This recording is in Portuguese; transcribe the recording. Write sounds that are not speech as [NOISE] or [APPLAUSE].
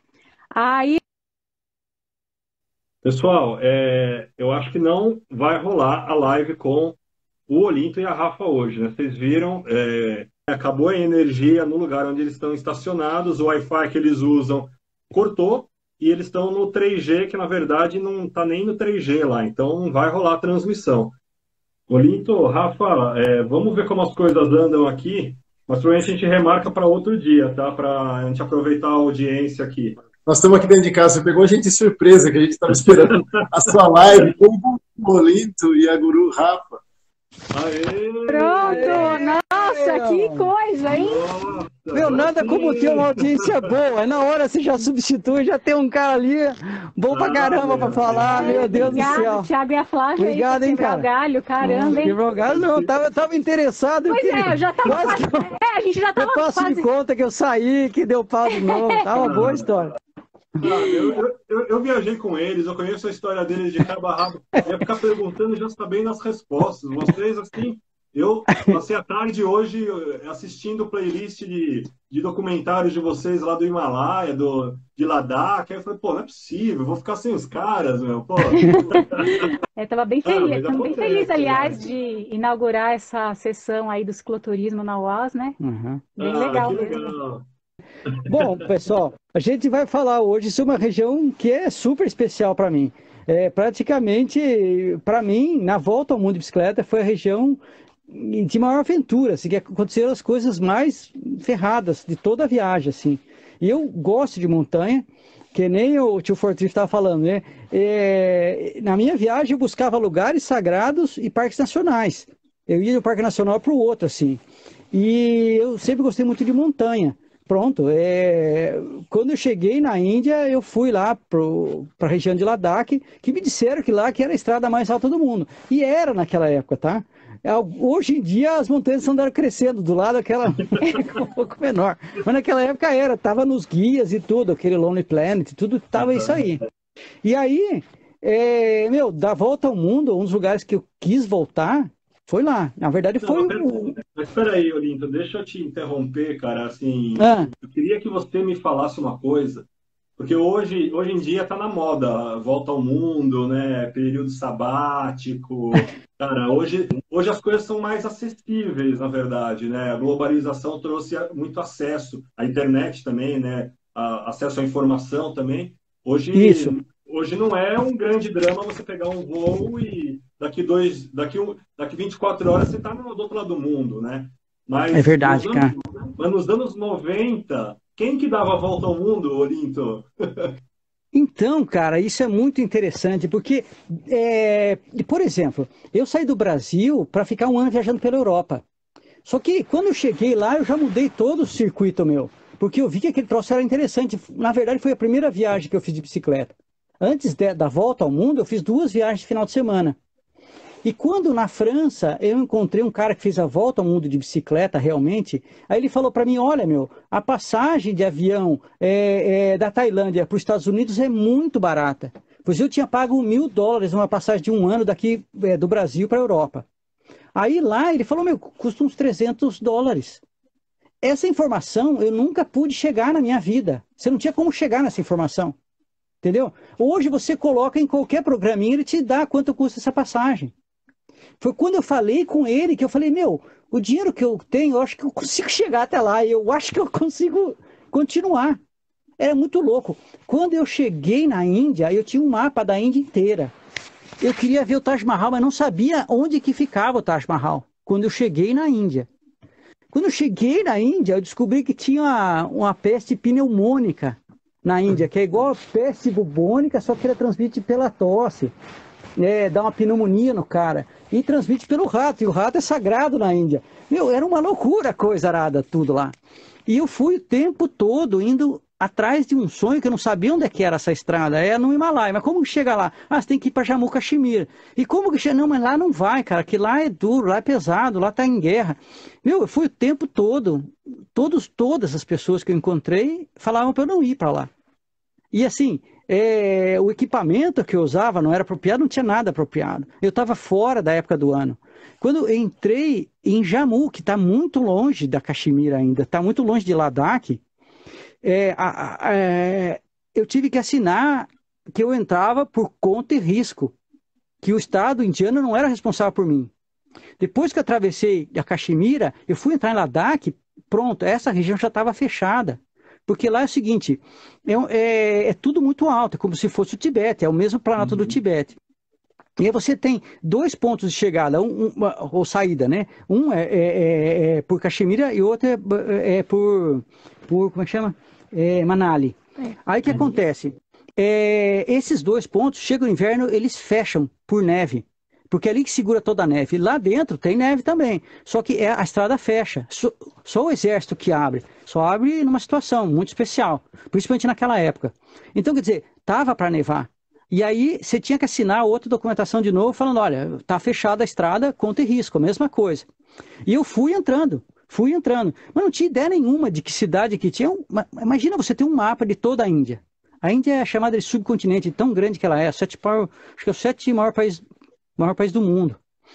Aí Pessoal, é, eu acho que não vai rolar a live com o Olinto e a Rafa hoje, né? Vocês viram, é, acabou a energia no lugar onde eles estão estacionados, o Wi-Fi que eles usam cortou e eles estão no 3G, que na verdade não está nem no 3G lá, então não vai rolar a transmissão. Olinto, Rafa, é, vamos ver como as coisas andam aqui, mas provavelmente a gente remarca para outro dia, tá? Para a gente aproveitar a audiência aqui. Nós estamos aqui dentro de casa. Você pegou a gente de surpresa, que a gente estava esperando a sua live com o Molinto e a Guru Rafa. Aê! Pronto! Nossa, que coisa, hein? Nossa, Meu, nada como ter uma audiência boa. Na hora você já substitui, já tem um cara ali bom pra caramba pra falar. Meu Deus Obrigado, do céu. Thiago e a Flávia Obrigado, aí, hein, cara. galho, caramba, hein? Quebrou galho, não, tava, tava interessado. Pois que- é, eu já tava quase que É, a gente já tava Eu faço quase... de conta que eu saí, que deu pau de [LAUGHS] novo. Tava boa a história. Ah, eu, eu- eu- viajei com eles, eu conheço a história deles de cabo a rabo. Eu ia ficar perguntando e já sabendo as respostas. Vocês, assim, eu passei a tarde hoje assistindo playlist de, de documentários de vocês lá do Himalaia, do, de Ladakh. Aí eu falei, pô, não é possível, vou ficar sem os caras, meu. Pô. [LAUGHS] É, tava bem Ah, feliz, mas tava bem feliz, aliás, né? de inaugurar essa sessão aí do cicloturismo na UAS, né? Uhum. Bem Ah, legal que mesmo. Bom, pessoal, a gente vai falar hoje sobre uma região que é super especial para mim. É, praticamente, para mim, na volta ao mundo de bicicleta, foi a região de maior aventura, assim, que aconteceram as coisas mais ferradas de toda a viagem, assim. E eu gosto de montanha, que nem o tio Fortrif estava falando, né? É, na minha viagem eu buscava lugares sagrados e parques nacionais. Eu ia um parque nacional para o outro, assim. E eu sempre gostei muito de montanha. Pronto, é... quando eu cheguei na Índia, eu fui lá para a região de Ladakh, que me disseram que lá que era a estrada mais alta do mundo. E era naquela época, tá? É, Hoje em dia as montanhas andaram crescendo, do lado aquela [LAUGHS] um pouco menor. Mas naquela época era, tava nos guias e tudo, aquele Lonely Planet, tudo tava isso aí. E aí, é, meu, da volta ao mundo, um dos lugares que eu quis voltar foi lá. Na verdade, foi o. Mas peraí, Olinto, deixa eu te interromper, cara. Assim, Ah, eu queria que você me falasse uma coisa, porque hoje, hoje em dia tá na moda, volta ao mundo, né? Período sabático. [LAUGHS] Cara, hoje, hoje as coisas são mais acessíveis, na verdade, né? A globalização trouxe muito acesso, a internet também, né? A- acesso à informação também. Hoje, Isso. Hoje não é um grande drama você pegar um voo e daqui dois, daqui, daqui 24 horas você está do outro lado do mundo, né? Mas É verdade, nos anos- Mas nos anos 90, quem que dava a volta ao mundo, Olinto? [LAUGHS] Então, cara, isso é muito interessante, porque, é, por exemplo, eu saí do Brasil para ficar um ano viajando pela Europa. Só que quando eu cheguei lá, eu já mudei todo o circuito meu, porque eu vi que aquele troço era interessante. Na verdade, foi a primeira viagem que eu fiz de bicicleta. Antes de- da volta ao mundo, eu fiz duas viagens de final de semana. E quando na França eu encontrei um cara que fez a volta ao mundo de bicicleta realmente, aí ele falou para mim: olha, meu, a passagem de avião é, é, da Tailândia para os Estados Unidos é muito barata. Pois eu tinha pago mil dólares uma passagem de um ano daqui é, do Brasil para a Europa. Aí lá ele falou: meu, custa uns 300 dólares. Essa informação eu nunca pude chegar na minha vida. Você não tinha como chegar nessa informação. Entendeu? Hoje você coloca em qualquer programinha, ele te dá quanto custa essa passagem. Foi quando eu falei com ele que eu falei, meu, o dinheiro que eu tenho, eu acho que eu consigo chegar até lá, eu acho que eu consigo continuar. Era muito louco. Quando eu cheguei na Índia, eu tinha um mapa da Índia inteira. Eu queria ver o Taj Mahal, mas não sabia onde que ficava o Taj Mahal. Quando eu cheguei na Índia. Quando eu cheguei na Índia, eu descobri que tinha uma, uma peste pneumônica na Índia, que é igual a peste bubônica, só que ela transmite pela tosse. É, dá uma pneumonia no cara. E transmite pelo rato, e o rato é sagrado na Índia. Meu, era uma loucura a coisa arada, tudo lá. E eu fui o tempo todo indo atrás de um sonho que eu não sabia onde é que era essa estrada, é no Himalaia, mas como chega lá? Ah, você tem que ir para Jammu Kashmir. E como que chega? Não, mas lá não vai, cara, que lá é duro, lá é pesado, lá tá em guerra. Meu, eu fui o tempo todo, todos, todas as pessoas que eu encontrei falavam para eu não ir para lá. E assim, é, o equipamento que eu usava não era apropriado, não tinha nada apropriado. Eu estava fora da época do ano. Quando entrei em Jammu, que está muito longe da Caxemira ainda, está muito longe de Ladakh, é, é, eu tive que assinar que eu entrava por conta e risco, que o Estado indiano não era responsável por mim. Depois que eu atravessei a Caxemira, eu fui entrar em Ladakh, pronto, essa região já estava fechada. Porque lá é o seguinte, é, é, é, tudo muito alto, é como se fosse o Tibete, é o mesmo planalto uhum. do Tibete. E aí você tem dois pontos de chegada, um, uma, ou saída, né? Um é, é, é, é por Caxemira e outro é, é, por, por, como é que chama? Manali. Aí o que acontece? esses dois pontos, chega o inverno, eles fecham por neve porque é ali que segura toda a neve. Lá dentro tem neve também, só que é, a estrada fecha. Só, só, o exército que abre. Só abre numa situação muito especial, principalmente naquela época. Então, quer dizer, tava para nevar. E aí você tinha que assinar outra documentação de novo, falando, olha, tá fechada a estrada, conta e risco, a mesma coisa. E eu fui entrando, fui entrando. Mas não tinha ideia nenhuma de que cidade que tinha. Imagina você ter um mapa de toda a Índia. A Índia é chamada de subcontinente, tão grande que ela é, sete, acho que é o sétimo maior país maior país do mundo.